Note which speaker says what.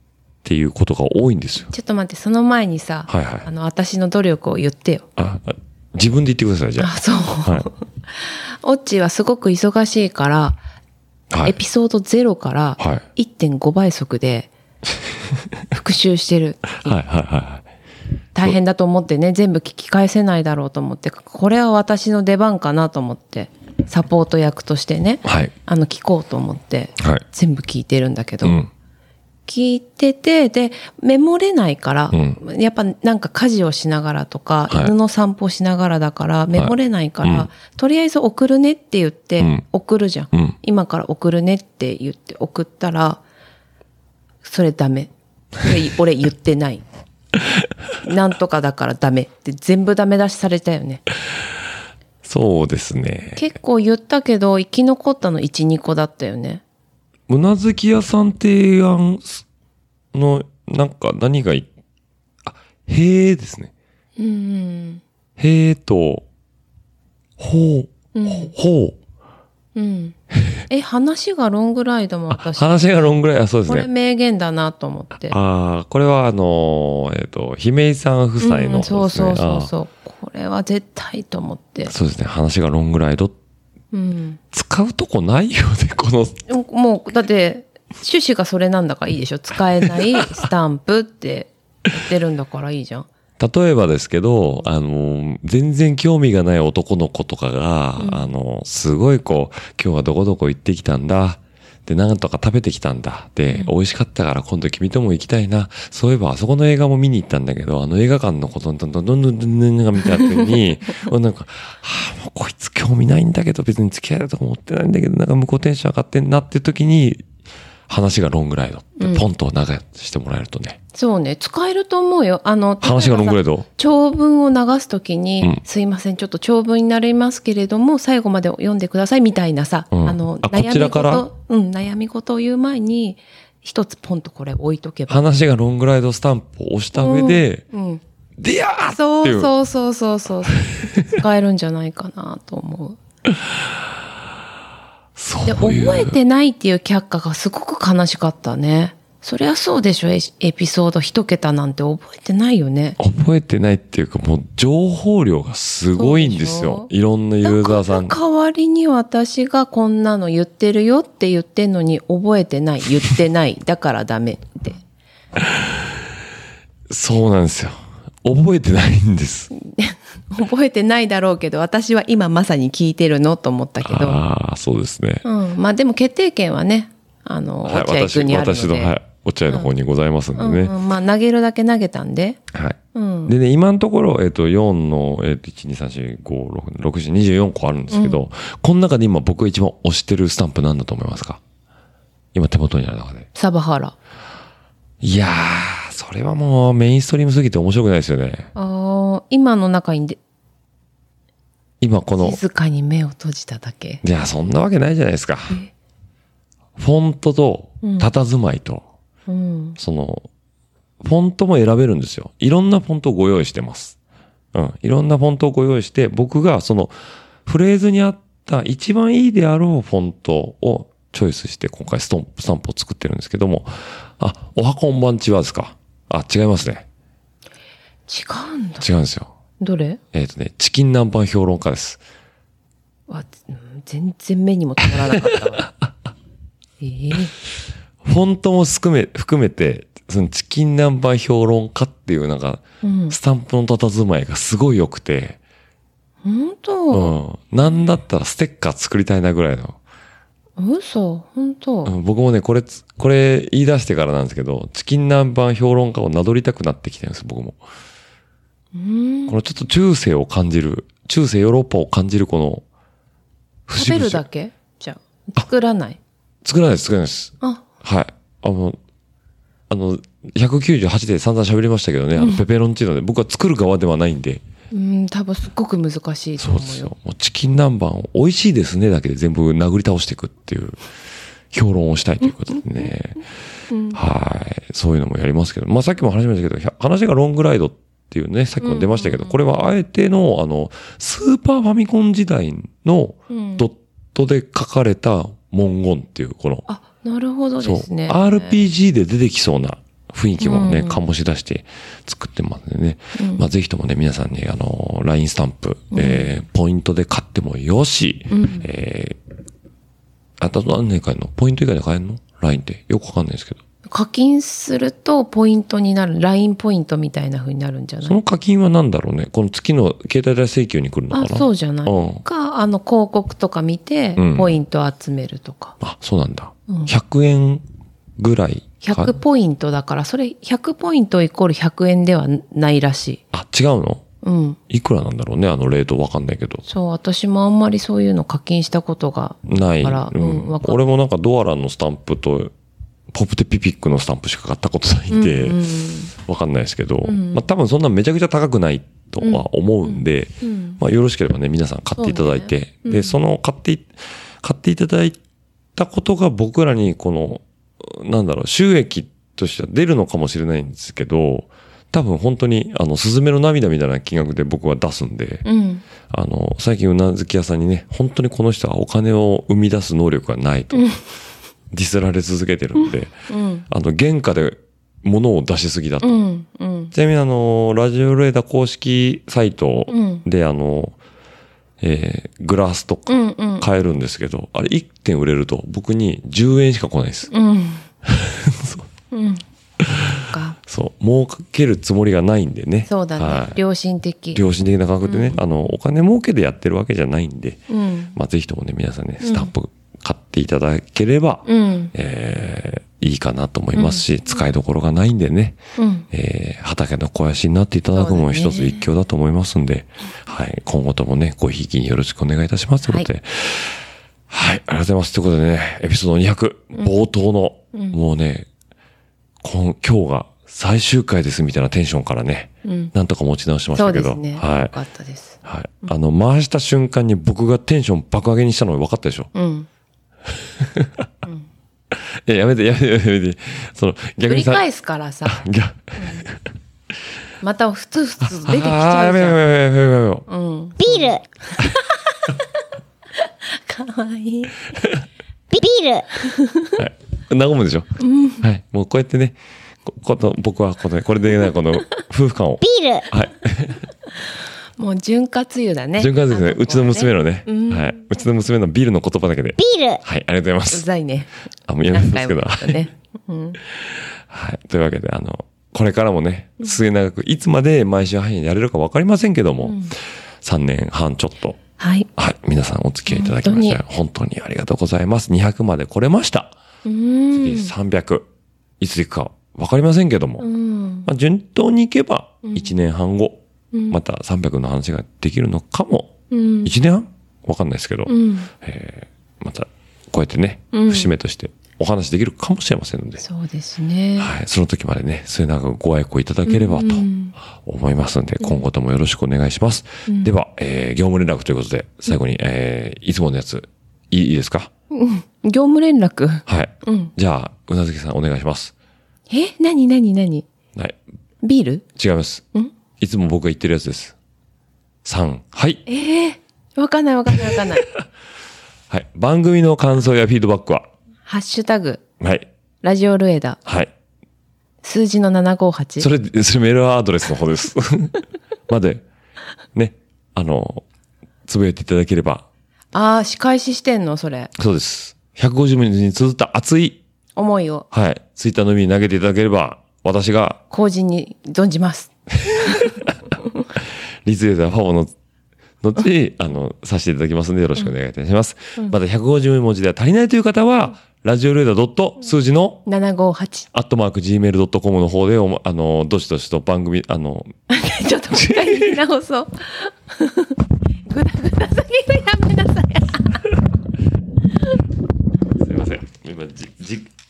Speaker 1: ていうことが多いんですよ。
Speaker 2: ちょっと待って、その前にさ、
Speaker 1: はいはい
Speaker 2: あの、私の努力を言ってよ。
Speaker 1: あ、あ自分で言ってください、じゃ
Speaker 2: あ、そう。
Speaker 1: あ。はい。
Speaker 2: オッチーはすごく忙しいから、
Speaker 1: は
Speaker 2: エ
Speaker 1: い。
Speaker 2: ピソード0から
Speaker 1: はい
Speaker 2: 1.5倍速で復習してる。
Speaker 1: はい、はい、は
Speaker 2: 大変だと思ってね、全部聞き返せないだろうと思って、これは私の出番かなと思って、サポート役としてね、
Speaker 1: い。はい。
Speaker 2: あの、聞こうと思って、
Speaker 1: はい。
Speaker 2: 全部聞いてるんだけど、
Speaker 1: うん。
Speaker 2: 聞いてて、で、メモれないから、
Speaker 1: う
Speaker 2: やっぱなんか家事をしながらとか、
Speaker 1: はい
Speaker 2: 犬の散歩しながらだから、メモれないから、
Speaker 1: うん
Speaker 2: とりあえず送るねって言って、
Speaker 1: うん
Speaker 2: 送るじゃん,、
Speaker 1: うん
Speaker 2: 今から送るねって言って送ったら、それダメ。そ れ俺言ってない。なんとかだからダメって全部ダメ出しされたよね。
Speaker 1: そうですね。
Speaker 2: 結構言ったけど、生き残ったの1、2個だったよね。
Speaker 1: うなずき屋さん提案すの、なんか何がい、あ、へえですね。
Speaker 2: うん。
Speaker 1: へえと、ほう、ほう。
Speaker 2: うん。え、話がロングライドも
Speaker 1: あ
Speaker 2: 私。
Speaker 1: 話がロングライン、あ、そうです
Speaker 2: こ
Speaker 1: ね
Speaker 2: れ。名言だなと思って。
Speaker 1: ああ、これはあのーえっ、と、姫井さん夫妻
Speaker 2: う
Speaker 1: の
Speaker 2: んそう
Speaker 1: ですね、
Speaker 2: そうそう
Speaker 1: う。
Speaker 2: そう。これは絶対と思って。
Speaker 1: そうですね、話がロングライド。
Speaker 2: うん。
Speaker 1: 使うとこないよね、この。
Speaker 2: でももう、だって、趣旨がそれなんだからいいでしょ。使 えないスタンプって言ってるんだからいいじゃん。
Speaker 1: 例えばですけど、あのー全然興味がない男の子とかが、あのーすごいこう、今日はどこどこ行ってきたんだ。で、なんとか食べてきたんだ。で、美味しかったから今度君とも行きたいな。そういえばあそこの映画も見に行ったんだけど、あの映画館のことどんどんどんどんどんどんどん見た後に、もうなんか、はあ、もうこいつ興味ないんだけど、別に付き合いだとか思ってないんだけど、なんか向こうテンション上がってんなって時に、話がロングライド。でポンと長くしてもらえるとね。
Speaker 2: そうね、使えると思うよ。あの、
Speaker 1: 話がロングライド
Speaker 2: 長文を流すときに、
Speaker 1: うん
Speaker 2: すいません、ちょっと長文になりますけれども、最後まで読んでくださいみたいなさ、
Speaker 1: うん
Speaker 2: あの、
Speaker 1: あこ
Speaker 2: 悩
Speaker 1: ちら
Speaker 2: み
Speaker 1: か
Speaker 2: 事
Speaker 1: ら
Speaker 2: うん、悩み事を言う前に、一つポンとこれ置いとけば。
Speaker 1: 話がロングライドスタンプを押した上で、
Speaker 2: うん。
Speaker 1: でやーっ
Speaker 2: そ
Speaker 1: ていうう。
Speaker 2: そうそうそうそう。使えるんじゃないかなと思う。で、
Speaker 1: そういう
Speaker 2: 覚えてないっていう却下がすごく悲しかったね。そりゃそうでしょ、エエピソード一桁なんて覚えてないよね。
Speaker 1: 覚えてないっていうか、もう情報量がすごいんです
Speaker 2: そ
Speaker 1: よ
Speaker 2: う。で
Speaker 1: いろんなユーザーさん
Speaker 2: だ。から代わりに私がこんなの言ってるよって言ってんのに覚えてない、言ってない、だからダメって。
Speaker 1: そうなんですよ。覚えてないんです。
Speaker 2: 覚えてないだろうけど、私は今まさに聞いてるのと思ったけど。
Speaker 1: ああ、そうですね。
Speaker 2: うん。まあでも決定権はね、あの、
Speaker 1: はい、
Speaker 2: 落合
Speaker 1: 私、
Speaker 2: 君にあるので。
Speaker 1: 私の、はい、落合の方にございますんで
Speaker 2: うん
Speaker 1: ね。
Speaker 2: うん、まあ投げるだけ投げたんで。
Speaker 1: はい。
Speaker 2: うん。
Speaker 1: でね、今のところ、えっ、と、4の、えっ、と、1、2、3、4、5、6、6、24個あるんですけど、この中で今僕が一番押してるスタンプ何だと思いますか今手元にある中で。
Speaker 2: サバハラ。
Speaker 1: いやー、それはもうメインストリームすぎて面白くないですよね。
Speaker 2: ああ、今の中にで、
Speaker 1: 今この、
Speaker 2: 静かに目を閉じただけ。
Speaker 1: いや、そんなわけないじゃないですか。フォントと、佇まいと、
Speaker 2: うん。
Speaker 1: その、フォントも選べるんですよ。いろんなフォントをご用意してます。うん。いろんなフォントをご用意して、僕がその、フレーズに合った一番いいであろうフォントをチョイスして、今回ストンプ、スタンプを作ってるんですけども、あ、おはこんばんちはですか。あ、違いますね。
Speaker 2: 違うんだ。
Speaker 1: 違うんですよ。
Speaker 2: どれ
Speaker 1: えっ、とね、チキン南蛮評論家です。
Speaker 2: わうん全然目にも止まらなかった わ。ええ
Speaker 1: フォントも含め、含めて、そのチキン南蛮評論家っていうなんか、
Speaker 2: うん
Speaker 1: スタンプの佇まいがすごい良くて、
Speaker 2: 本
Speaker 1: う
Speaker 2: 当、
Speaker 1: ん。なんだったらステッカー作りたいなぐらいの。
Speaker 2: 嘘本当、
Speaker 1: うん僕もね、これつ、これ言い出してからなんですけど、チキン南蛮評論家を名乗りたくなってきてるんです、僕も。
Speaker 2: うん、
Speaker 1: このちょっと中世を感じる、中世ヨーロッパを感じるこの、
Speaker 2: 食べるだけじゃあ作らない。
Speaker 1: 作らないです、作らないです。
Speaker 2: あ、
Speaker 1: はい。あの、あの、198で散々喋りましたけどね、あのペペロンチーノで、僕は作る側ではないんで、
Speaker 2: うん、多分すっごく難しいと
Speaker 1: そう
Speaker 2: 思
Speaker 1: で
Speaker 2: う
Speaker 1: す
Speaker 2: よ。
Speaker 1: よ。もうチキン南蛮を美味しいですねだけで全部殴り倒していくっていう評論をしたいということでね。はい。そういうのもやりますけど。まあさっきも話しましたけど、ひゃ話がロングライドっていうね、さっきも出ましたけど、これはあえての、あの、スーパーファミコン時代のドットで書かれた文言っていう、この、
Speaker 2: あ、なるほど
Speaker 1: そう、
Speaker 2: ですね。
Speaker 1: RPG で出てきそうな雰囲気もね、
Speaker 2: うん
Speaker 1: 醸し出して作ってますんでね。まあ、ぜひともね、皆さんに、あの、LINE スタンプ、えーポイントで買ってもよし、えーあと何年買えるのポイント以外で買えるの ?LINE って。よくわかんないですけど。
Speaker 2: 課金するとポイントになる、LINE ポイントみたいな風になるんじゃない
Speaker 1: その課金は何だろうねこの月の携帯代請求に来るのか
Speaker 2: あ、
Speaker 1: な
Speaker 2: そうじゃない、
Speaker 1: うん
Speaker 2: か、あの、広告とか見て
Speaker 1: うん、
Speaker 2: ポイント集めるとか。
Speaker 1: あ、そうなんだ。100円ぐらいか。
Speaker 2: 100ポイントだから、それ100ポイントイコール100円ではないらしい。
Speaker 1: あ、違うの
Speaker 2: うん。
Speaker 1: いくらなんだろうねあのレートわかんないけど。
Speaker 2: そう、私もあんまりそういうの課金したことが。
Speaker 1: ない。
Speaker 2: から
Speaker 1: う
Speaker 2: うん
Speaker 1: ん
Speaker 2: わかんない
Speaker 1: 俺もなんかドアランのスタンプと、ポプテピピックのスタンプしか買ったことないんで、わかんないですけど、まあ多分そんなめちゃくちゃ高くないとは思うんで、まあよろしければね、皆さん買っていただいて、で、その買ってい、買っていただいたことが僕らにこの、なんだろう、収益としては出るのかもしれないんですけど、多分本当に、あの、スズメの涙みたいな金額で僕は出すんで、
Speaker 2: うん。
Speaker 1: あの、最近うなずき屋さんにね、本当にこの人はお金を生み出す能力がないと、ディスられ続けてるんで、
Speaker 2: うん。
Speaker 1: あの、原価で物を出しすぎだと。
Speaker 2: うん。うん。
Speaker 1: ちなみにあの、ラジオレーダー公式サイト
Speaker 2: うん
Speaker 1: で、あの、えーグラスと
Speaker 2: う
Speaker 1: か
Speaker 2: ん。うん。
Speaker 1: 買えるんですけど、あれ1点売れると僕に10円しか来ないです。
Speaker 2: うん。うん。そうか
Speaker 1: そう、儲けるつもりがないんでね。
Speaker 2: そうだね。
Speaker 1: はい
Speaker 2: 良心的。
Speaker 1: 良心的な価格でね、あの、お金儲けでやってるわけじゃないんで、
Speaker 2: うん。
Speaker 1: まあ、ぜひともね、皆さんね、スタンプ買っっていただければ、
Speaker 2: うん。
Speaker 1: えーいいかなと思いますし、使いどころがないんでね、
Speaker 2: うん。
Speaker 1: えー畑の肥やしになっていただくのも一つ一興だと思いますんで、はい、今後ともね、ごひいきによろしくお願いいたしますということで、はい、ありがとうございます。ということでね、エピソード200、冒頭の、もうね、今今日が最終回ですみたいなテンションからね、
Speaker 2: うん。
Speaker 1: なんとか持ち直しまし
Speaker 2: そう
Speaker 1: たけ
Speaker 2: で
Speaker 1: ど、
Speaker 2: すね。よ
Speaker 1: はい。
Speaker 2: かったです。
Speaker 1: はい。あの、回した瞬間に僕がテンション爆上げにしたの分かったでしょ
Speaker 2: うん。
Speaker 1: いや、やめて、やめて、やめてやめて。その、
Speaker 2: 繰
Speaker 1: 逆に
Speaker 2: り
Speaker 1: さ、
Speaker 2: 返すからさ、
Speaker 1: 逆
Speaker 2: またふつふつ出てき ち
Speaker 1: ああー、や
Speaker 2: ゃう
Speaker 1: め
Speaker 2: じ
Speaker 1: よう
Speaker 2: ゃ
Speaker 1: や
Speaker 2: ん。
Speaker 1: めようやめようやめよう。
Speaker 2: うん。
Speaker 3: ビール
Speaker 2: かわいい。
Speaker 3: ビビール
Speaker 1: 和むでしょ、はい。もうこうやってね、ここの僕はこの、これでね、この夫婦間を。
Speaker 3: ビール
Speaker 1: はい。
Speaker 2: もう潤滑油だね。
Speaker 1: 循環ですね。うちの娘
Speaker 2: の。
Speaker 1: のね、
Speaker 2: うん
Speaker 1: はい。うちの娘のビールの言葉だけで。
Speaker 3: ビール
Speaker 1: はい。ありがとうございま
Speaker 2: う
Speaker 1: す。
Speaker 2: ざいね。
Speaker 1: あ、もうやめ
Speaker 2: 何
Speaker 1: ますけ
Speaker 2: 回も
Speaker 1: ど。
Speaker 2: 言ったね。うん。
Speaker 1: はい。というわけで、あの、これからもね、末永く、いつまで毎週配信やれるかわかりませんけども、3年半ちょっと、
Speaker 2: はい。
Speaker 1: はい。皆さんお付き合いいただきまして、本当にありがとうございます。200まで来れました。次300。いつ行くかわかりませんけども、
Speaker 2: うん。
Speaker 1: まあ、順当に行けば、1年半後、また300の話ができるのかも、
Speaker 2: うん。
Speaker 1: 1年半わかんないですけど、
Speaker 2: うん。
Speaker 1: えーまた、こうやってね、
Speaker 2: うん
Speaker 1: 節目としてお話できるかもしれませんので、
Speaker 2: そうですね。
Speaker 1: はい、その時までね、末永くご愛顧いただければと
Speaker 2: うん
Speaker 1: 思いますので、今後ともよろしくお願いします。では、えー業務連絡ということで、最後に、えーいつものやつ、いいいいですか
Speaker 2: 業務連絡。
Speaker 1: はい。
Speaker 2: うん。
Speaker 1: じゃあ、うなずきさんお願いします。
Speaker 2: え何何何
Speaker 1: はい。
Speaker 2: ビール
Speaker 1: 違います
Speaker 2: ん。
Speaker 1: いつも僕が言ってるやつです。3、はい。
Speaker 2: ええわかんないわかんないわかんない。
Speaker 1: はい。番組の感想やフィードバックは、
Speaker 2: ハッシュタグ、
Speaker 1: はい。
Speaker 2: ラジオルエダ、
Speaker 1: はい。
Speaker 2: 数字の
Speaker 1: そ
Speaker 2: 758。
Speaker 1: れ、それメールアドレスの方です。 まで、ね、あの、つぶやいていただければ、
Speaker 2: ああ、仕返ししてんのそれ。
Speaker 1: そうです。150文字に綴った熱い、
Speaker 2: 思いを、
Speaker 1: はい、ツイッターの海に投げていただければ、私が、
Speaker 2: 後人に存じます。
Speaker 1: リツイートやファボの、後、あの、させていただきますので、よろしくお願いいたします。また、150文字では足りないという方は、ラジオルエダドット数字の、
Speaker 2: 758。
Speaker 1: アットマーク gmail.com の方でおも、あの、どしどしと番組、あの、
Speaker 2: ちょっともう一回言い直そう。 ぐだぐだすぎる。やめなさい。
Speaker 1: すいません。今、じ、じ、